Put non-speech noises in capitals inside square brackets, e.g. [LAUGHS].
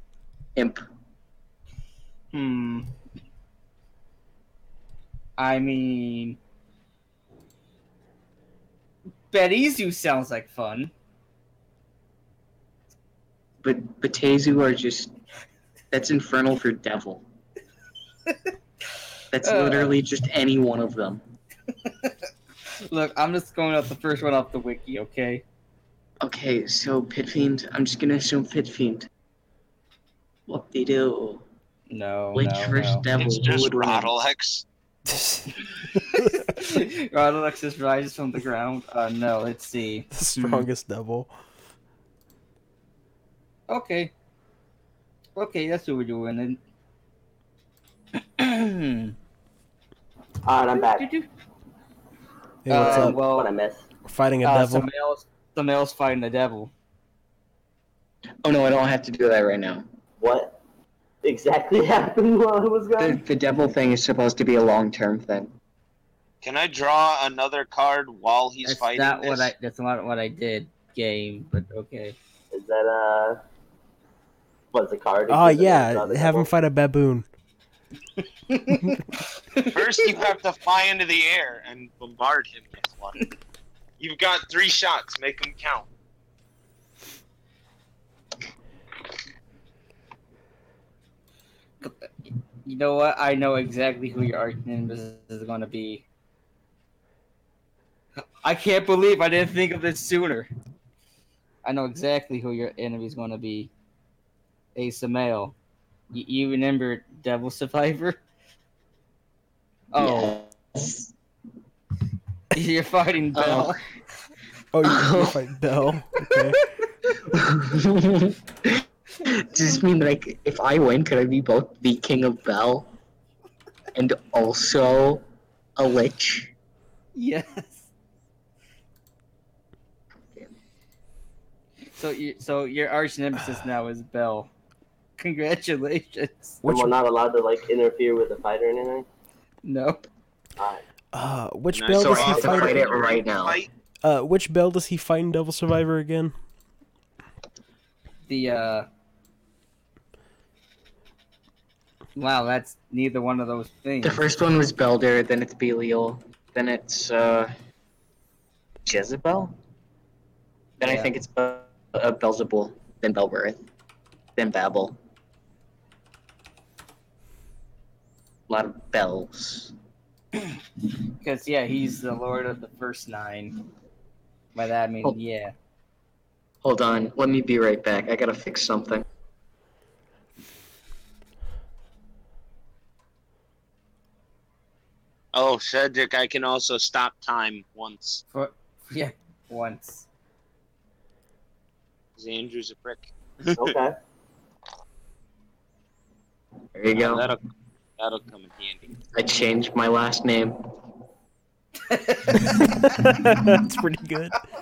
Imp. Hmm. I mean, Betizu sounds like fun. But Batezu are just that's infernal for devil. That's Uh. literally just any one of them. Look, I'm just going off the first one off the wiki, okay? Okay, so Pit Fiend, I'm just gonna assume Pit Fiend. What they do? No, Which Oh, no, [LAUGHS] versus no. devil? It's who just would win? Rodalex. Rodalexis rises from the ground. Uh, no, let's see. the strongest devil. Okay. Okay, that's what we're [CLEARS THROAT] doing then. Alright, I'm back. Hey, what's Uh, up? well, What I missed. We're fighting a uh, devil. Somebody else, somebody else fighting the devil. Oh no, I don't have to do that right now. What exactly [LAUGHS] happened while I was The, gone? the devil thing is supposed to be a long term [LAUGHS] thing. Can I draw another card while he's That's fighting not this? what I. That's not what I did. Game, but okay. Is that uh, what's the card? Oh Is it yeah, another have him double? fight a baboon. [LAUGHS] First, you have to fly into the air and bombard him with one. You've got three shots. Make them count. You know what? I know exactly who your archnemesis is going to be. I can't believe I didn't think of this sooner. I know exactly who your enemy is going to be. Ace Amael. You, you remember Devil Survivor? Oh, [LAUGHS] Yes. you're fighting Bell. Oh, you, you fight Bell. Okay. Does this mean that I c if I win, could I be both the king of Bell and also a lich? Yes. So you, so your arch nemesis now is Bell. Congratulations. And Which we're not allowed to like interfere with the fight or [LAUGHS] anything. No. Alright. uh, which Nice. Bell So does I he have to fight? fight it right now. Fight. Uh, which Bell does he fight in Devil Survivor again? [LAUGHS] The uh Wow, that's neither one of those things. The first one was Belder, then it's Belial, then it's uh, Jezebel. Then I Yeah. think it's Be- uh, Beelzebul, then Belberith, then Babel. A lot of bells. Because yeah, he's the lord of the first nine. By that I mean Oh. yeah. Hold on, let me be right back. I gotta fix something. Oh, Cedric, I can also stop time once. For, yeah. Once. Because Andrew's a prick. Okay. There you go. That'll, that'll come in handy. I changed my last name. That's pretty good. [LAUGHS]